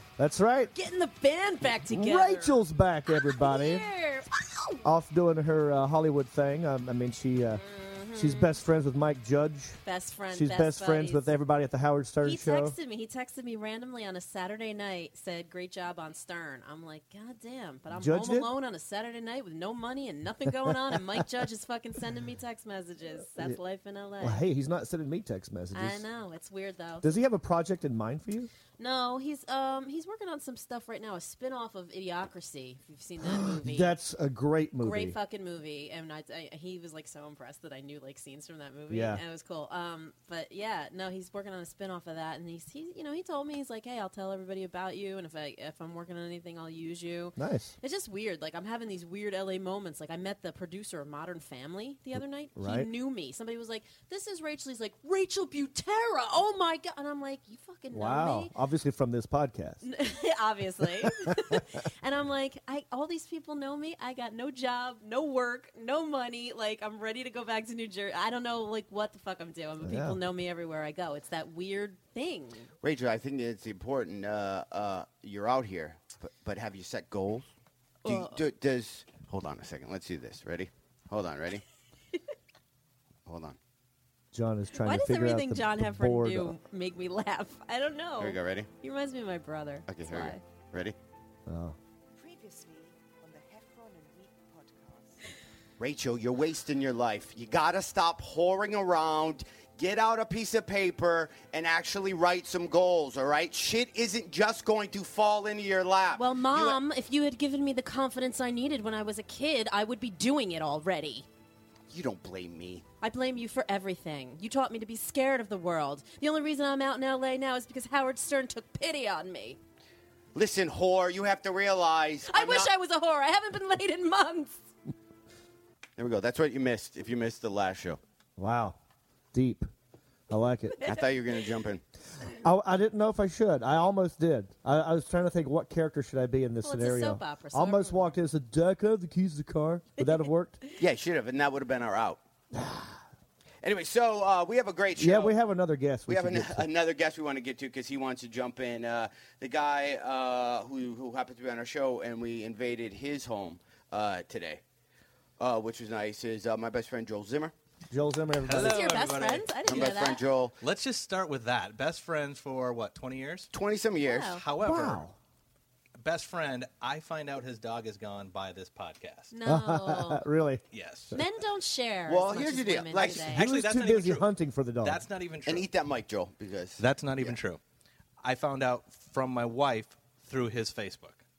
That's right. Getting the band back together. Rachel's back, everybody. Here. Ow. Off doing her uh, Hollywood thing. Um, I mean, she uh, she's best friends with Mike Judge. Best Mm-hmm. friend. she's best, best, friends buddies. with everybody at the Howard Stern He show. texted me. He texted me randomly on a Saturday night. Said, "Great job on Stern." I'm like, "God damn!" But I'm Judge home did? alone on a Saturday night with no money and nothing going on, and Mike Judge is fucking sending me text messages. That's life in LA. Well, hey, he's not sending me text messages. I know it's weird though. Does he have a project in mind for you? No, he's um he's working on some stuff right now. A spin off of Idiocracy. If you've seen that movie, That's a great movie. great fucking movie and I, I- he was like so impressed that i knew like scenes from that movie Yeah. and it was cool um but yeah no he's working on a spin-off of that and he's he you know he told me he's like hey i'll tell everybody about you and if i if i'm working on anything i'll use you nice. it's just weird. Like I'm having these weird LA moments. Like I met the producer of Modern Family the other night. right. He knew me. Somebody was like, "This is Rachel." He's like, "Rachel Butera." Oh my god! And I'm like, "You fucking know Wow. me." Obviously from this podcast. obviously. and I'm like, I all these people know me. I got no job, no work, no money. Like I'm ready to go back to New Jersey. I don't know like what the fuck I'm doing, but Yeah. people know me everywhere I go. It's that weird thing. Rachel, I think it's important. Uh, uh, you're out here, but, but have you set goals? Do you, Well- do, does hold on a second? Let's do this. Ready? Hold on. Ready? hold on. John is trying Why to does figure out everything the, John the Heffern board. do make me laugh? I don't know. Here we go. Ready? He reminds me of my brother. Okay. That's Here we why. go. Ready? Oh. Previously on the Heffron and Wheat podcast. Rachel, you're wasting your life. You gotta stop whoring around. Get out a piece of paper and actually write some goals, all right? Shit isn't just going to fall into your lap. Well, You- mom, if you had given me the confidence I needed when I was a kid, I would be doing it already. you don't blame me. I blame you for everything. You taught me to be scared of the world. The only reason I'm out in LA now is because Howard Stern took pity on me. Listen, whore, you have to realize. I I'm wish not- I was a whore. I haven't been late in months. There we go. That's what you missed if you missed the last show. Wow. Deep. I like it. I thought you were going to jump in. I, I didn't know if I should. I almost did. I, I was trying to think what character should I be in this Well, it's a scenario. soap opera, so almost everyone- walked in and said, "Jack, I have the keys to the car." Would that have worked? Yeah, should have, and that would have been our out. anyway, so uh, we have a great show. yeah, we have another guest. We have should an, get to. another guest we want to get to because he wants to jump in. Uh, the guy uh, who who happened to be on our show, and we invaded his home uh, today, uh, which was nice. Is uh, my best friend Joel Zimmer. Joel Zimmer. Everybody. This is Hello, your best everybody. friend? I My didn't know best friend that. Joel, Let's just start with that. Best friends for what, 20 years? twenty some years. Wow. However, Wow. best friend, I find out his dog is gone by this podcast. No. Uh, Really? Yes. Men don't share. Well, as much here's as the deal. women Like- do they? He Actually, was that's too not even busy true. hunting for the dog. That's not even true. And eat that mic, Joel, because That's not even true. I found out from my wife through his Facebook.